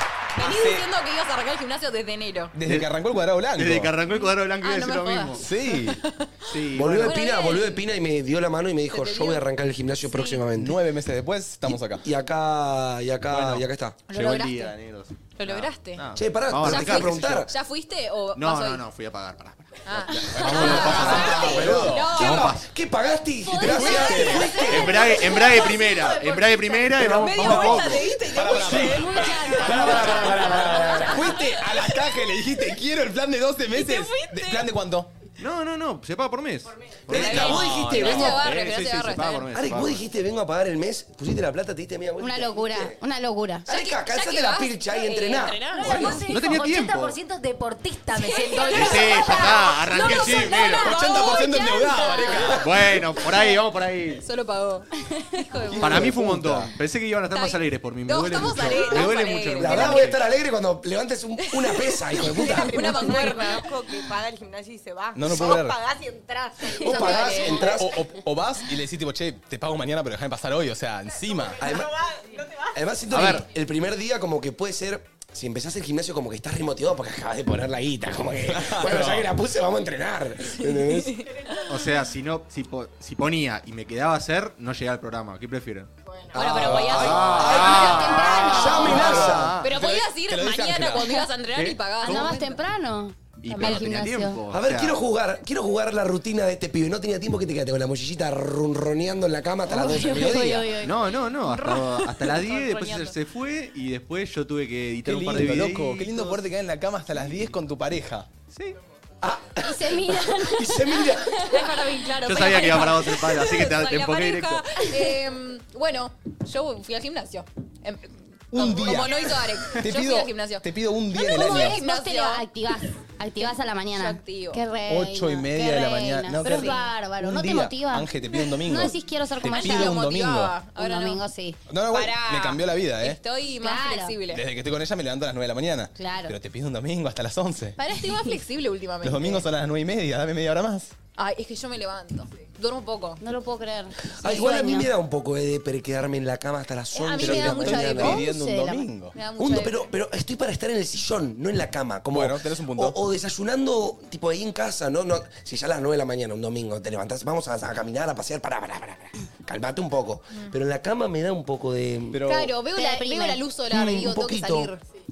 Venís diciendo que ibas a arrancar el gimnasio desde enero. Desde que arrancó el cuadrado blanco. Desde que arrancó el cuadro blanco Ah, iba a no decir me lo jodas. mismo. Sí. Sí, Volvió de Bueno, eh, Pina, bien. volvió de Pina y me dio la mano y me dijo, Te yo voy pidió. a arrancar el gimnasio próximamente. Nueve meses después estamos acá. Y acá, y acá, Bueno. y acá está. Lo llegó el lograste. día, negros. Lo lograste. Nada. Che, pará, Vamos a te quiero arrancar, qué sé yo. preguntar. ¿Ya fuiste o No, vas hoy? no, no, fui a pagar, pará, pará. Ah. ¿Qué, No, pa- qué pagaste? y dijiste, Gracias. ser. ¿Te fuiste? Embrague, embrague primera, embrague primera y vamos, media vamos a vuelta poco. te diste y te fuiste. Pará, pará, pará, pará, pará, pará. Fuiste a la caja y le dijiste, quiero el plan de 12 meses. fuiste. ¿De- ¿Plan de cuánto? No, no, no, se paga por mes. Por Venga, mes. vos dijiste, No se vengo. agarre, que Eh, no sí, se sí, agarre, se paga está por bien. Arek, vos mes. paga por mes. dijiste, vengo a pagar el mes, pusiste la plata, te diste media vuelta. Una locura, una locura. Areca, Ya que calzate la vas, pircha y eh, entrená. entrená. Vos te No dijo, tenía tiempo. 80% deportista me siento. hoy. Sí, ya está, arranqué No, así, no, no, negro. no, 80% endeudado, Areca. Bueno, por ahí, vamos por ahí. Solo pagó. Hijo de Para mí de fue un puta. montón. Pensé que iban a estar Está más bien. alegres por mí. Me No, duele estamos mucho. alegres, me duele estamos mucho. que La me alegres. verdad duele voy a mucho. estar alegre cuando levantes un- una pesa, hijo de puta. Una mancuerna. loco que paga el gimnasio y se va. No, no Vos puedo creer. pagás y entras. Vos pagás, entrás. O, o- o vas y le decís, tipo, che, te pago mañana, pero déjame pasar hoy. O sea, encima. Además, No, va- no te vas. además siento A que ver. el primer día como que puede ser... Si empezás el gimnasio como que estás remotivado porque acabas de poner la guita, como que... Bueno, ya que la puse, vamos a entrenar. ¿Entendés? O sea, si no, si, po- si ponía y me quedaba a hacer, no llegaba al programa. ¿Qué prefieren? Bueno, pero podías. ah, ¡Ya amenaza! Pero Te lo- podías te ir lo dice mañana Ángela. cuando ibas a entrenar ¿Qué? y pagabas. Andabas temprano Y al pero no tenía gimnasio. tiempo. A o ver, sea, quiero jugar, quiero jugar la rutina de este pibe. No tenía tiempo que te quedaste con la mochillita ronroneando en la cama hasta las 12 del Uy, uy, mediodía. uy, uy. No, no, no. Hasta, hasta las 10, después se, se fue y después yo tuve que Qué editar un par de lindo, videos. loco. Qué lindo poderte quedar en la cama hasta las 10 con tu pareja. Sí. Y se miran. Y se mira. Es para mí, claro. Yo soy sabía la que iba pareja. para vos el padre, así que te, Soy te la enfoqué directo. pareja. Eh, bueno, yo fui al gimnasio. Em, Un como, día. Como no hizo Arek. Te yo pido, fui al gimnasio. te pido un día No, en el ¿Cómo año. es? Vos te lo Gimnasio. activás. Activás a la mañana. Yo activo. Qué reina, Ocho y media qué de la reina. mañana. No, Pero qué es reina. bárbaro. Un ¿No te día. motiva? Ángel, te pido un domingo. No decís quiero ser Te como pido ella. un domingo. motivaba. Ahora un no. domingo sí. No, no, igual Pará. me cambió la vida, ¿eh? Estoy más Claro. flexible. Desde que estoy con ella me levanto a las 9 de la mañana. Claro. Pero te pido un domingo hasta las 11. Pará, estoy más flexible últimamente. Los domingos son a las 9 y media, dame media hora más. Ay, es que yo me levanto. Duermo poco. No lo puedo creer. Ah, Sí, igual a mí sueño. me da un poco de depre quedarme en la cama hasta las 11 A mí Pero me te da de la mucho estoy de mañana. pidiendo un once de la domingo. Me da mucho Punto, de- pero, pero estoy para estar en el sillón, no en la cama. Como, Bueno, tenés un punto. O, o desayunando, tipo ahí en casa, ¿no? no si ya a las 9 de la mañana, un domingo, te levantás, vamos a, a caminar, a pasear, pará, pará, pará. pará. Calmate un poco. Mm. Pero en la cama me da un poco de. Pero Claro, veo Te la, deprime. veo la luz solar y Mm, digo, un tengo que poquito. salir.